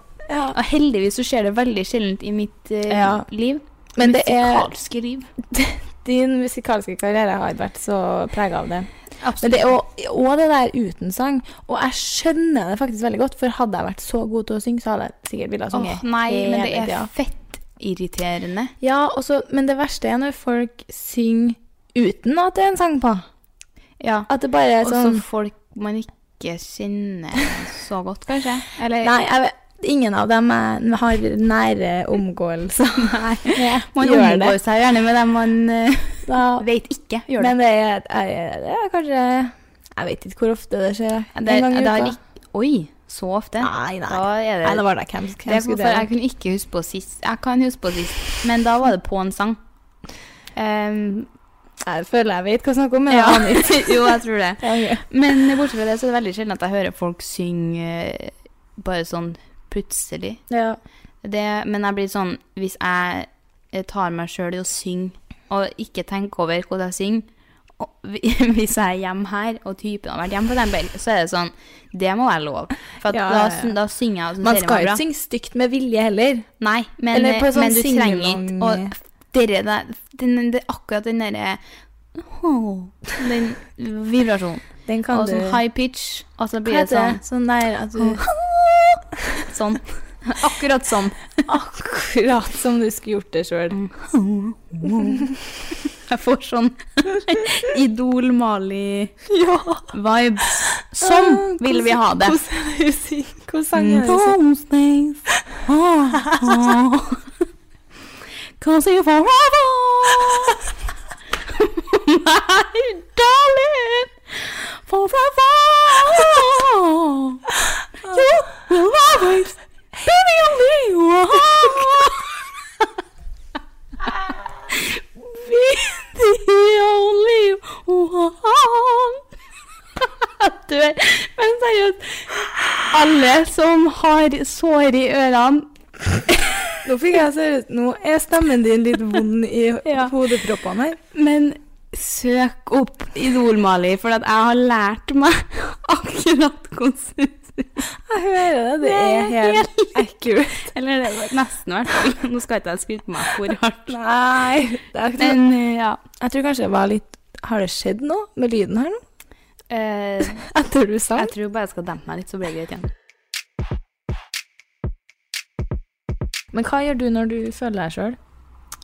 Ja. Og heldigvis så skjer det veldig sjeldent i mitt eh, Ja. liv. Men det er- Musikalske liv. Din musikalske karriere har vært så prega av det. Men det, og, og det der uten sang. Og jeg skjønner det faktisk veldig godt, for hadde jeg vært så god til å synge, så hadde jeg sikkert villet Åh, synge. nei, men det Sånn hele er tida. fett irriterende. Ja, og så- men det verste er når folk synger uten at det er en sang på. Ja. At det bare er Og så sånn folk man ikke kjenner så godt, kanskje. Eller Nei, jeg vet, ingen av dem er, har nære omgåelser. Nei. Nei, Man gjør omgår det. seg gjerne med dem man eh, Da, vet ikke gjør det. men det er, er, det er kanskje Jeg vet ikke hvor ofte det skjer. Ja, det, en gang i det har uka. ikk- Oi, så ofte? Nei, nei. Da er det, Nei, det var da hvem, Det er hvem skulle hvorfor jeg det kunne ikke huske på sist. Jeg kan huske på sist, men da var det på en sang. Ehm, Jeg føler jeg vet hva jeg snakker om, men ja. jeg aner ikke. jo, jeg tror det. Ok. Men bortsett fra det, så er det veldig sjelden at jeg hører folk synge eh, bare sånn plutselig. Ja. Det, men jeg blir sånn Hvis jeg eh, tar meg sjøl i å synge, og ikke tenker over hvordan jeg synger og hvi- Hvis jeg er hjemme her, og typen har vært hjemme, for eksempel, så er det sånn Det må være lov. For at Ja, da, ja, ja. syn- da synger jeg, og så Man ser det skal meg jo bra. ikke synge stygt med vilje heller. Nei, men, eh, Eller på sånn men du trenger singelang- ikke å dirre deg den- det er Akkurat den derre åh, Den vibrasjonen. Den kan Og du sånn high pitch, og så Hva blir det heter sånn det? Sånn der at du Sånn. Akkurat sånn. Akkurat som du skulle gjort det sjøl. Jeg får sånn Idol Mali-vibes. Sånn vil vi ha det. Mm. Hvilken sang er det? Thursdays. Cause you forever. My darling. Forever. You will always be the only one. be the only one. Du er Men seriøst. Alle som har sår i ørene Nå fikk jeg seriøst Nå er stemmen din litt vond i Ja. hodeproppene her. Men søk opp Idol-Mali, for at jeg har lært meg akkurat hvordan Jeg hører det. Det er helt accurate. Eller det var nesten, i hvert fall. Nå skal ikke jeg skryte på meg for hardt. Nei. Det er ikke Men eh, ja. jeg tror kanskje det var litt Har det skjedd noe med lyden her nå? Eh, Etter du sang? jeg tror bare jeg skal dempe meg litt, så blir det greit igjen. Men hva gjør du når du føler deg sjøl?